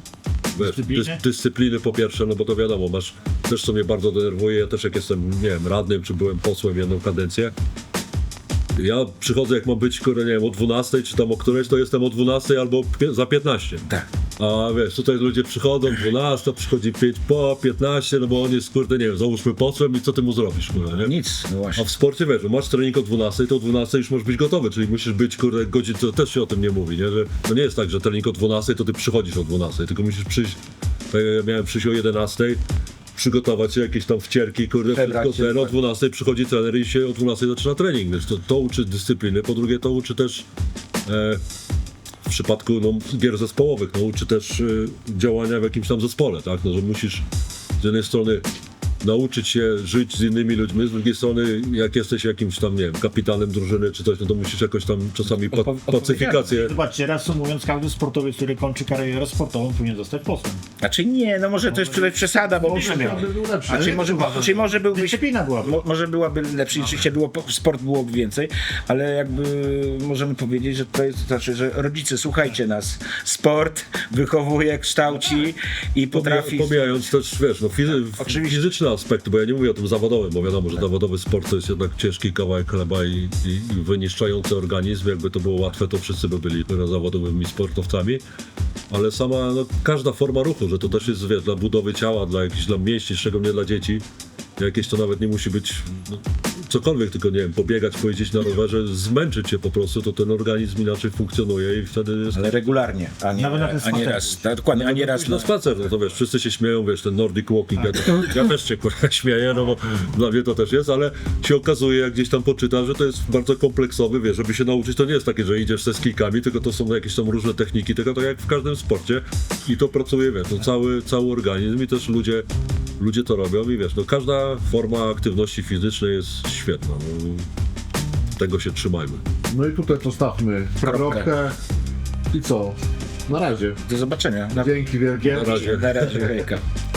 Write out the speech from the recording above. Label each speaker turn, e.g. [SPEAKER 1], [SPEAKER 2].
[SPEAKER 1] wiesz,
[SPEAKER 2] Dyscypliny?
[SPEAKER 1] dys, dyscypliny po pierwsze, no bo to wiadomo, masz też co mnie bardzo denerwuje, ja też jak jestem, nie wiem, radnym, czy byłem posłem jedną kadencję, ja przychodzę jak mam być, kurde, nie wiem, o 12, czy tam o którejś, to jestem o 12 albo za 15.
[SPEAKER 3] Tak.
[SPEAKER 1] A wiesz, tutaj ludzie przychodzą, 12, przychodzi 5 po, 15, no bo on jest, kurde, nie wiem, załóżmy posłem i co ty mu zrobisz, kurde, nie?
[SPEAKER 3] Nic, no
[SPEAKER 1] A
[SPEAKER 3] właśnie.
[SPEAKER 1] w sporcie wiesz, że masz trening o 12, to o 12 już możesz być gotowy, czyli musisz być, kurde, godzin, to też się o tym nie mówi, nie? Że to nie jest tak, że trening o 12, to ty przychodzisz o 12, tylko musisz przyjść, tak jak ja miałem przyjść o 11, przygotować się, jakieś tam wcierki, kurde,
[SPEAKER 3] Przebrać
[SPEAKER 1] wszystko, ten, o
[SPEAKER 3] tak. 12
[SPEAKER 1] 12 przychodzi trener i się o 12 zaczyna trening, więc to, to uczy dyscypliny, po drugie to uczy też e, przypadku no, gier zespołowych, no, uczy też y, działania w jakimś tam zespole, tak? No, że musisz z jednej strony nauczyć się żyć z innymi ludźmi, z drugiej strony jak jesteś jakimś tam, nie wiem, kapitanem drużyny czy coś, no to musisz jakoś tam czasami pa pacyfikację
[SPEAKER 2] Zobaczcie, reasumując, każdy sportowiec, który kończy karierę sportową, powinien zostać posłem.
[SPEAKER 3] Znaczy nie, no może to jest przede- przesada, bo
[SPEAKER 2] Może miał.
[SPEAKER 4] By był lepszy.
[SPEAKER 3] A czy może, czy może byłbyś...
[SPEAKER 2] Dyscyplina byłaby.
[SPEAKER 3] Mo, może byłaby lepsza, rzeczywiście było, po- sport byłoby więcej, ale jakby możemy powiedzieć, że to jest, to znaczy, że rodzice, słuchajcie nas, sport wychowuje, kształci i potrafi...
[SPEAKER 1] Pomijając też, wiesz, no, fizy
[SPEAKER 3] Oczywiście.
[SPEAKER 1] Aspekty, bo ja nie mówię o tym zawodowym, bo wiadomo, że zawodowy sport to jest jednak ciężki kawałek chleba i, i, i wyniszczający organizm. Jakby to było łatwe, to wszyscy by byli zawodowymi sportowcami. Ale sama, no, każda forma ruchu, że to też jest, wiesz, dla budowy ciała, dla jakichś, dla mięśni, szczególnie dla dzieci, jakieś to nawet nie musi być no, cokolwiek, tylko nie wiem, pobiegać, pojeździć na rowerze, zmęczyć się po prostu, to ten organizm inaczej funkcjonuje i wtedy jest
[SPEAKER 3] Ale regularnie, a nie,
[SPEAKER 2] Nawet na ten
[SPEAKER 3] a nie
[SPEAKER 2] spacer.
[SPEAKER 3] raz. Tak, dokładnie, a nie raz.
[SPEAKER 1] na
[SPEAKER 3] Na,
[SPEAKER 1] spacer, no to wiesz, wszyscy się śmieją, wiesz, ten Nordic Walking, ja, ja też się kurwa śmieję, no bo dla mnie to też jest, ale się okazuje, jak gdzieś tam poczytam, że to jest bardzo kompleksowy, wiesz, żeby się nauczyć, to nie jest takie, że idziesz ze skikami, tylko to są jakieś tam różne techniki, tylko tak jak w każdym sporcie i to pracuje, wiesz, no cały, cały organizm i też ludzie, ludzie to robią i wiesz, no każda forma aktywności fizycznej jest świetna, no, tego się trzymajmy.
[SPEAKER 4] No i tutaj postawmy Kropkę. I co? Na razie.
[SPEAKER 3] do zobaczenia. Na,
[SPEAKER 4] Dzięki wielkie.
[SPEAKER 1] Na razie
[SPEAKER 3] na razie, hejka.